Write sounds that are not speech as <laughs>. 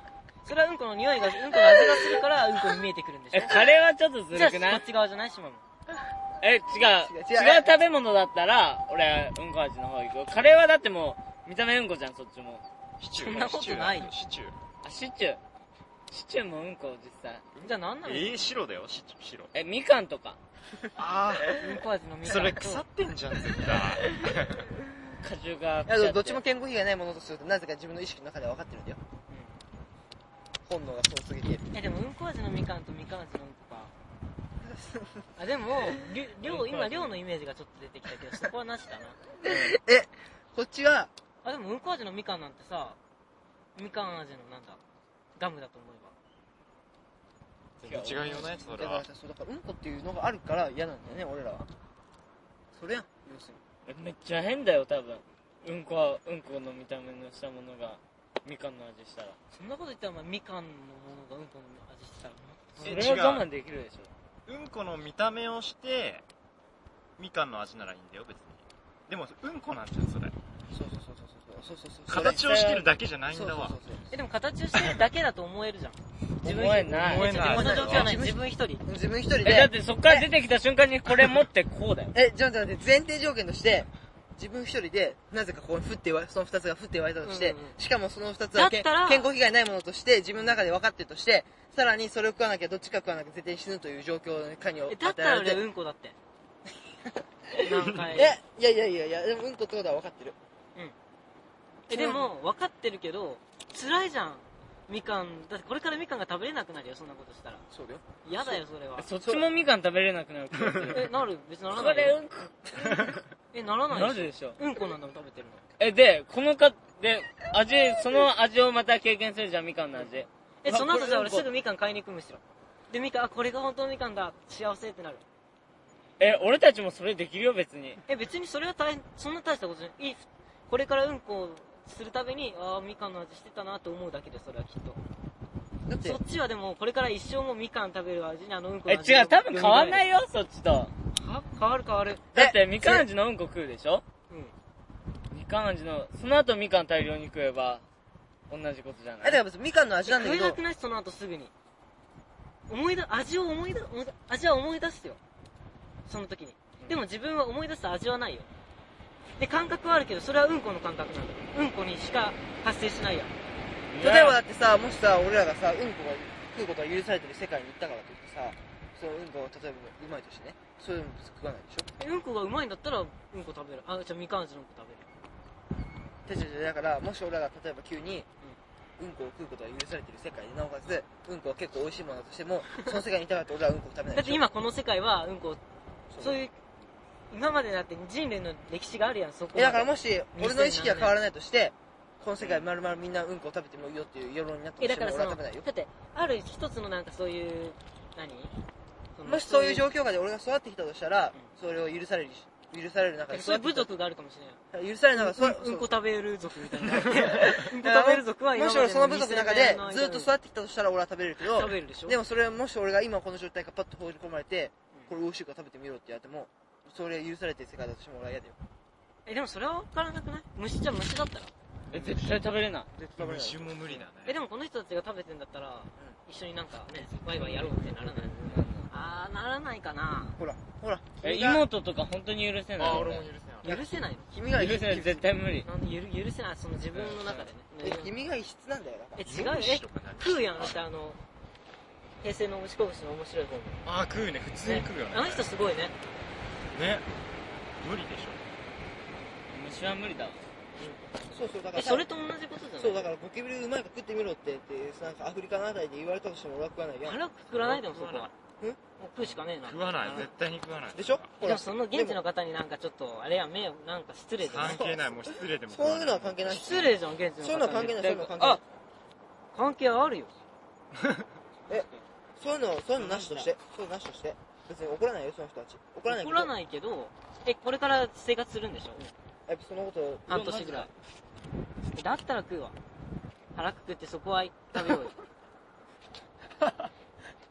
それはうんこの匂いが、うんこの味がするから、うんこに見えてくるんでしえ、ょ。カレーはちょっとずじゃあ、るこくっないち側じゃないしまも。え、違違う。う違う食べ物だったら、俺、うんこ味の方行く。カレーはだってもう、見た目うんこじゃん、そっちも。シチュそーんなことないよシチューあ、シチュー。シチューもうんこ、実際。じゃあなんなのえー、白だよシチュー白え、みかんとか。あ <laughs> うんこ味のあみかんとそれ腐ってんじゃん絶対果汁が。いやどっちも健康被害ないものとするとなぜか自分の意識の中では分かってるんだよ本能がそうすぎているえ、でもうんこ味のみかんとみかん味のうんこか。あでもりゅ量うんこ今味量のイメージがちょっと出てきたけどそこはなしだなえ、こっちは、あでもうんこ味のみかんなんてさみかん味のなんだガムだと思全然違うよねそれだからはさそうだからうんこっていうのがあるから嫌なんだよね俺らはそれやん要するめっちゃ変だよ多分うんこはうんこの見た目のしたものがみかんの味したらえばそんなこと言ったらお前みかんのものがうんこの味してたらそえれは我慢できるでしょうんこの見た目をしてみかんの味ならいいんだよ別にでもうんこなんじゃんそれにそうそうそうそうそうそうそうそう形をしてるだけじゃないんそうだわそうそうそうえでも形をしてるだけだと思えるじゃん自分思えない思えないこの状況はない自自分分一人自分一人えだっでてそっから出てきた瞬間にこれ持ってこうだよえじゃあ待って前提条件として自分一人でなぜかここに降ってわその二つが降って湧いたとして、うんうんしかもその二つはけんだったら健康被害ないものとして自分の中で分かってるとしてさらにそれを食わなきゃどっちか食わなきゃ絶対に死ぬという状況に関与をえだったら俺うんこだって <laughs> 何回えいやいやいやいやでもうんこってことは分かってるえでも分かってるけど辛いじゃんみかんだってこれからみかんが食べれなくなるよそんなことしたらそうだよ嫌だよそれはそっちもみかん食べれなくなる気が <laughs> するえなる別にならこなこいでようんこえならないなるでしょでしょうんこなんだもん食べてるのえでこのかで味その味をまた経験するじゃんみかんの味えうわその後じゃあこ俺れうんこすぐみかん買いに行くむしろでみかんあこれが本当のみかんだ幸せってなるえ俺たちもそれできるよ別にえ別にそれは大変そんな大したことじゃないいいこれからうんこするたびにああみかんの味してたなと思うだけでそれはきっとだってそっちはでもこれから一生もみかん食べる味にあのうんこえの味違う多分変わんないよよそっちと変わる変わるだってみかん味のうんこ食うでしょうんみかん味のその後みかん大量に食えば同じことじゃなえだいから別にみかんの味なんだ食けえなどくないその後すぐに思い出味を思い出思い出味は思い出すよその時にでも自分は思い出す味はないよで感覚はあるけどそれはうんこの感覚なんだうんこにしか発生しないやん例えばだってさもしさ俺らがさうんこが食うことが許されてる世界に行ったからといってさそのうんこが例えばうまいとしてねそういうの食わないでしょえうんこがうまいんだったらうんこ食べるあじゃあみかん味のうんこ食べるてちだからもし俺らが例えば急にうんこを食うことが許されてる世界でなおかつうんこは結構美味しいものだとして <laughs> もその世界にいたかったら俺らはうんこを食べないでだっしょて今この世界はうんこそうういう今までだって人類の歴史があるやんそこまえでだからもし俺の意識が変わらないとしてこの世界まるまるみんなうんこを食べてもいいよっていう世論になったとえしてだかもら俺らはその食べないよだってある一つのなんかそういう何そのもしそういう状況下で俺が育ってきたとしたらそれを許されるし許される中でそういう部育ってきた族があるかもしれない許されながらそうんこそ食べる族みた <laughs> いな。うんこ食べる族は今もしまで俺その部族の中でずっと2000育ってきたとしたら俺は食べれるけど食べるでしょでもそれもし俺が今この状態がパッと放り込まれてこれ美味しいから食べてみろってやってもそれ許されてる世界だとしても俺は嫌だよえ、でもそれは分からなくない虫じゃ虫だったら。え絶対食べれない絶対食べれない虫も無理だねえ、でもこの人たちが食べてんだったら、一緒になんかね、ワイワイやろうってならない。あー、ならないかな。ほらほらえ君が妹とか本当に許せないあ俺も許せない許せない君が許せない絶対無理のなんでゆる許せないその自分の中でえね。君が異質なんだよだからえ、違うよ。え、食うやん。だってあの、平成の虫こぶしの面白い方も。あ食うね普通に食うよねあの人すごいね。ね無理でし虫は無理だわそうそうだかえ、らそれと同じことじゃないそうだからゴキブリうまいか食ってみろってってなんかアフリカのあたりで言われたとしても俺は食わないやん腹くくらないでもそこは。えもう食うしかねえょな。食わない絶対に食わないでしょほでらもその現地の方になんかちょっとあれや目をなんか失礼じゃな関い係ないもう失礼でも食そうわいうのは関係ない失礼じゃん現地の方にそういうのは関係ないそういうのは関係ないあ関係あるよそういうのそういうのなしとしてそういうのなしとして別に怒らないよその人たち怒らない怒らいないけどえこれから生活するんでしょやっぱそのことを半年ぐらいだったら食うわ腹くくってそこは食べよう <laughs> よ